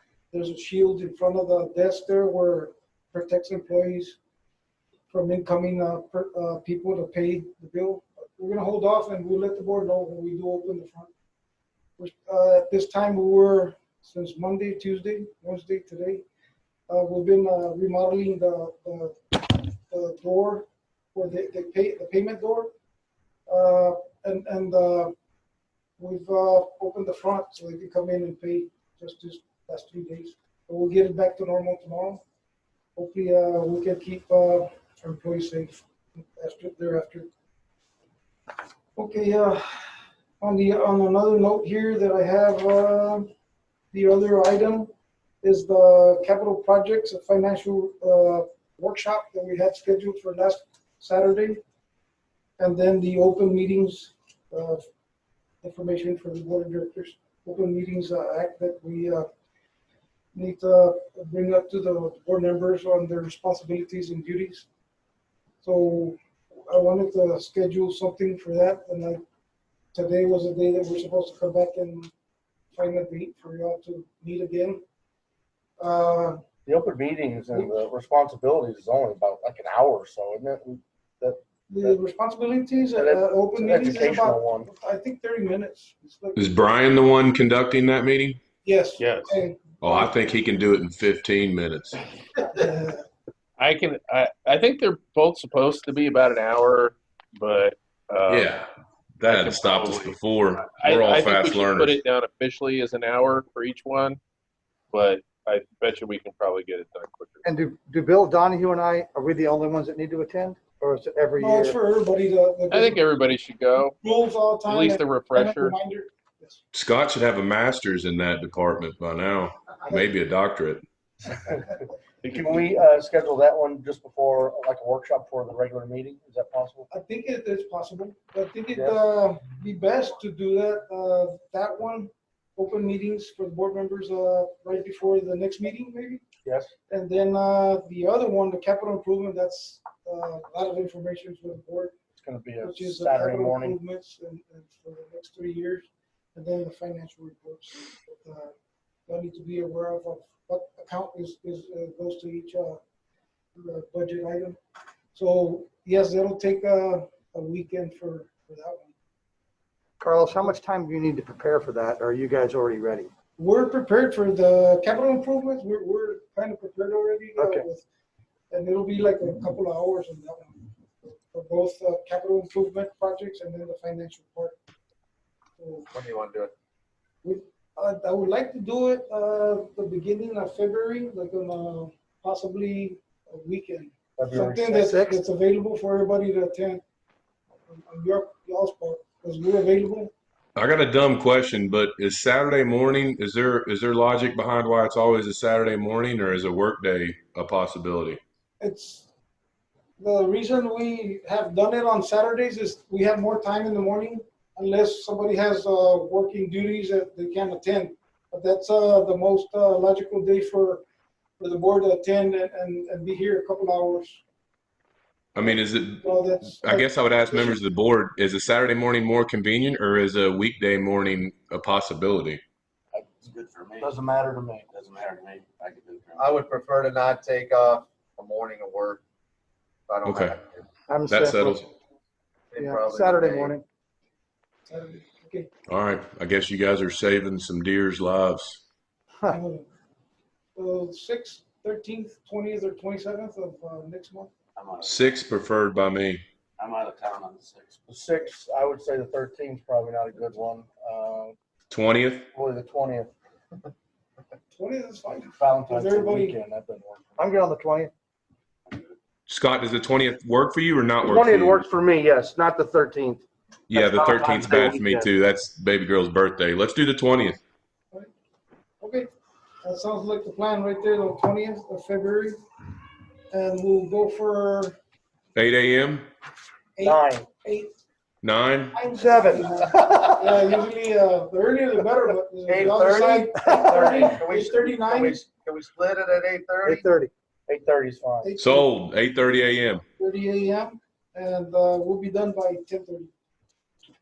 there's a shield in front of the desk there where protects employees from incoming, uh, per- uh, people to pay the bill. We're gonna hold off and we'll let the board know when we do open the front. We're- Uh, at this time, we were, since Monday, Tuesday, Wednesday, today, uh, we've been uh, remodeling the, the, the door for the, the pay, the payment door. Uh, and, and, uh, we've, uh, opened the front so they can come in and pay just this last three days. But we'll get it back to normal tomorrow. Hopefully, uh, we can keep, uh, our employees safe after, thereafter. Okay, uh, on the, on another note here that I have, uh, the other item is the capital projects and financial, uh, workshop that we had scheduled for last Saturday. And then the open meetings, uh, information for the board of directors, open meetings uh, act that we, uh, need to bring up to the board members on their responsibilities and duties. So I wanted to schedule something for that and I, today was the day that we're supposed to come back and find a date for y'all to meet again. Uh, The open meetings and the responsibilities is only about like an hour or so, isn't it? The responsibilities, uh, And that's- open An meetings is educational about, one. I think thirty minutes. It's like- Is Brian the one conducting that meeting? Yes. Yes, Okay. Oh, I think he can do it in 15 minutes. Uh, I can. I, I think they're both supposed to be about an hour, but uh, yeah, that had stopped us probably- before. I, We're all I think we fast should put learners. it down officially as an hour for each one, but I bet you we can probably get it done quicker. And do, do Bill, Donahue and I, are we the only ones that need to attend? Or is it every No, it's year? for everybody, the, the. I think everybody should go. Rules all the time. At least a and a refresher. reminder. Yes. Scott should have a master's in that department by now, maybe a doctorate. Can we uh, schedule that one just before, like a workshop before the regular meeting? Is that possible? I think it is possible. I think it, Yes. uh, be best to do that, uh, that one, open meetings for the board members, uh, right before the next meeting, maybe? Yes. And then, uh, the other one, the capital improvement, that's, uh, a lot of information for the board. It's going to be which a is the Saturday capital morning. improvements and, and for the next three years, and then the financial reports. that, uh, Y'all need to be aware of of what account is, is, uh, goes to each, uh, uh, budget item. So, yes, it'll take a, a weekend for, for that one. Carlos, how much time do you need to prepare for that? Or are you guys already ready? We're prepared for the capital improvements, we're, we're kind of prepared already. uh, Okay. with- And it'll be like a couple of hours on that one, for both, uh, capital improvement projects and then the financial part. So, When do you want to do it? Uh, I would like to do it, uh, the beginning of February, like on, uh, possibly a weekend. February Something that's, sixth. sixth. that's available for everybody to attend. on- On your, y'all's part, because we're available. I got a dumb question, but is Saturday morning, is there is there logic behind why it's always a Saturday morning or is a workday a possibility? It's, the reason we have done it on Saturdays is we have more time in the morning unless somebody has, uh, working duties that they can't attend. But that's, uh, the most, uh, logical day for, for the board to attend and- and, and be here a couple hours. I mean, is it So that's. I guess I would ask members of the board, is a Saturday morning more convenient or is a weekday morning a possibility? It's good for me. Doesn't matter to me. Doesn't matter to me. I can do it. for I would prefer to not take off a morning of work. if I don't Okay. have to. I'm That set. settles. It'd Yeah, probably Saturday be- morning. Saturday. Okay. All right, I guess you guys are saving some deer's lives. Huh. Uh, sixth, thirteenth, twentieth, or twenty-seventh of, uh, next month. I'm out, of- Six preferred by me. I'm out of town on the sixth. The sixth, I would say the thirteenth is probably not a good one. Uh, Twentieth, Probably the twentieth, Twentieth is fine. Valentine's Day everybody- weekend. That doesn't work. I'm good on the 20th. Scott, does the twentieth work for you or not work? For Twentieth you? works for me, yes, not the thirteenth. Yeah, the That's thirteenth Valentine's Day bad for me weekend. too. That's baby girl's birthday. Let's do the twentieth. Okay, that sounds like the plan right there, the twentieth of February. And we'll go for Eight a.m. eight, Nine. eight. Nine. nine- Seven. Yeah, usually, uh, the earlier the better, but. Eight Eight thirty? Can thirty, we- eight Can we, thirty-nine, can we split it at eight thirty? Eight thirty. Eight thirty is fine. eight Sold. Eight thirty a.m. thirty AM, and, uh, we'll be done by ten thirty.